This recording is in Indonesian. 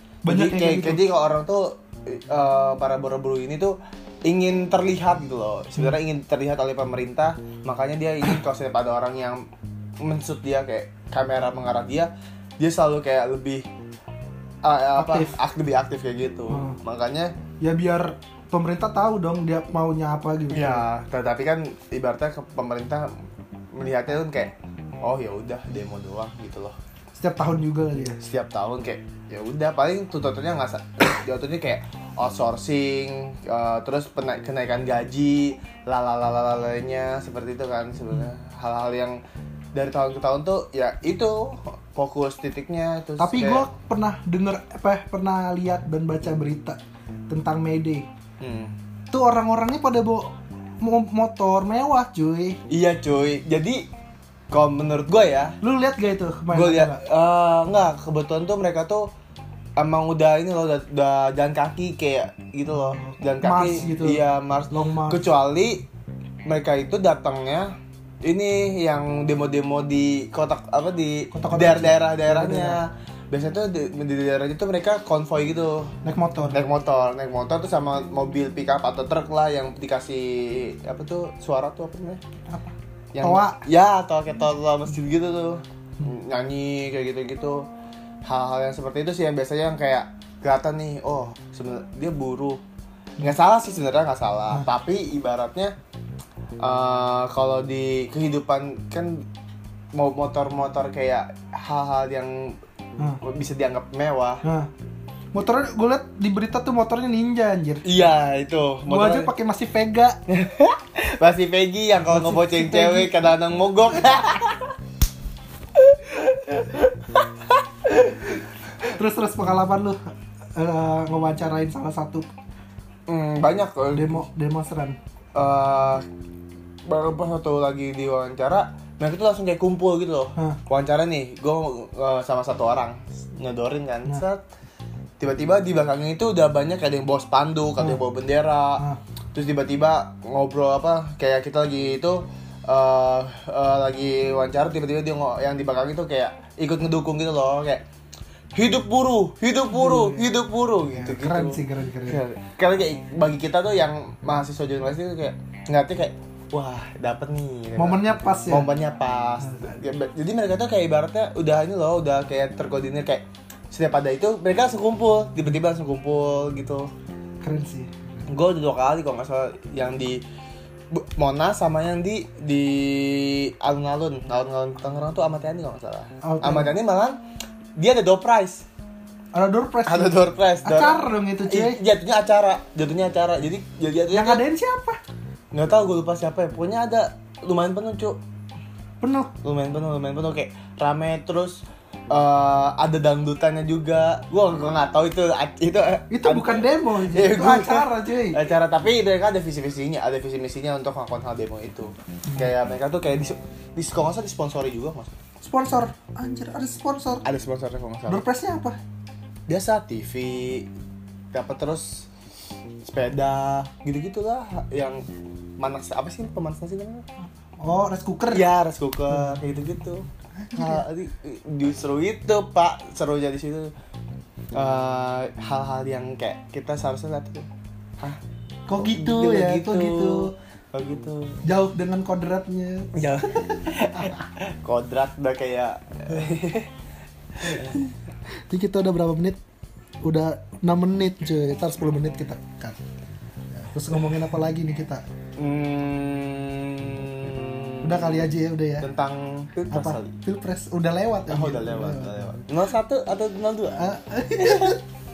Banyak jadi yang kayak kayak gitu. jadi kalau orang tuh eh, para buru-buru ini tuh ingin terlihat gitu loh Hmm. sebenarnya ingin terlihat oleh pemerintah makanya dia ingin kalau misalnya pada orang yang mensut dia kayak kamera mengarah dia dia selalu kayak lebih eh, apa Aktif. ak- lebih aktif kayak gitu Hmm. makanya Ya biar pemerintah tahu dong dia maunya apa gitu. Ya, tetapi kan ibaratnya ke- pemerintah melihatnya tuh kayak oh ya udah demo doang gitu loh. Setiap tahun juga kali ya. Setiap tahun kayak ya udah paling tuntutannya nggak sa- jatuhnya kayak outsourcing eh, terus pena- kenaikan gaji lalalalalanya seperti itu kan sebenarnya hal-hal yang dari tahun ke tahun tuh ya itu fokus titiknya terus Tapi kayak- gua pernah denger apa pernah lihat dan baca berita tentang Mayday. Hmm. tuh orang-orangnya pada bawa mo- motor mewah cuy iya cuy jadi kalau menurut gue ya lu lihat gak itu kemarin gue atau lihat nggak? eh, nggak kebetulan tuh mereka tuh emang udah ini loh udah, udah jalan kaki kayak gitu loh jalan kaki Mars gitu. iya mars long march kecuali mereka itu datangnya ini yang demo-demo di kotak apa di Kota-kota daerah-daerah-daerahnya biasanya tuh di, di daerahnya tuh mereka konvoy gitu naik motor naik motor naik motor tuh sama mobil pick up atau truk lah yang dikasih apa tuh suara tuh apa namanya apa yang Toa. ya toa kayak toa, toa masjid gitu tuh nyanyi kayak gitu gitu hal-hal yang seperti itu sih yang biasanya yang kayak kelihatan nih oh sebenarnya dia buruh nggak salah sih sebenarnya nggak salah tapi ibaratnya eh, kalau di kehidupan kan mau motor-motor kayak hal-hal yang Hah. bisa dianggap mewah nah motornya gue liat di berita tuh motornya ninja anjir iya itu gua aja motor pakai masih Vega masih Peggy yang kalau ngeboceng cewek kadang-kadang mogok terus terus pengalaman lu eh, ngewawancarain salah satu Hmm, banyak loh demo demonstran eh baru pas waktu lagi di wawancara mereka tuh langsung kayak kumpul gitu loh Hah. wawancara nih gue sama satu orang nyodorin kan set tiba-tiba di belakangnya itu udah banyak ada yang bawa spanduk ada yang bawa bendera Hah. terus tiba-tiba ngobrol apa kayak kita lagi itu eh eh, lagi wawancara tiba-tiba dia ngo- yang di belakang itu kayak ikut ngedukung gitu loh kayak hidup buruh, hidup buruh, hidup buruh gitu gitu. Iya. keren sih keren keren Keren. Karena kayak bagi kita tuh yang mahasiswa jurnalistik itu kayak ngeliatnya kayak wah dapet nih. gitu kan. momennya pas ya momennya pas. Ya, ba- Jadi mereka tuh kayak ibaratnya udah ini loh, udah kayak terkoordinir kayak setiap ada itu mereka langsung kumpul, tiba-tiba langsung kumpul gitu. keren sih Gue udah dua kali kalau nggak salah yang di Bu- Monas sama yang di di alun-alun, alun-alun Tangerang tuh Ahmad Yani kalau nggak salah. Oh, Tangerang. Ahmad Yani malah dia ada door prize ada door prize ada ya? door prize door- acar dong itu cuy Ih, jatuhnya acara jatuhnya acara jadi jadi jatuhnya kan yang ngadain siapa nggak tahu gue lupa siapa ya pokoknya ada lumayan penuh cu penuh lumayan penuh lumayan penuh kayak rame terus eh, ada dangdutannya juga gue nggak tahu itu itu itu bukan demo cuy. Iya, itu gua- acara cuy acara tapi mereka ada visi misinya ada visi misinya untuk melakukan hal demo itu kayak mereka tuh kayak di di kalau nggak salah disponsori juga mas sponsor anjir ada sponsor ada sponsornya kalau nggak salah door prize nya apa biasa TV dapat terus sepeda gitu gitulah yang manas apa sih pemanas nasi namanya oh rice cooker ya rice cooker kayak gitu gitu justru itu pak serunya di situ Eh, hal-hal yang kayak kita seharusnya lihat tuh Hah? kok Iya, gitu ya kok gitu Iya. kok gitu jauh dengan kodratnya ya kodrat udah kayak Jadi kita udah berapa menit? Udah 6 menit cuy, ntar 10 menit kita cut Ya, Terus ngomongin apa lagi nih kita? hmm, Udah kali aja ya, udah ya tentang filter Apa? kali. Pilpres, udah lewat Oh, udah lewat, udah lewat. 01 atau 02? Ah.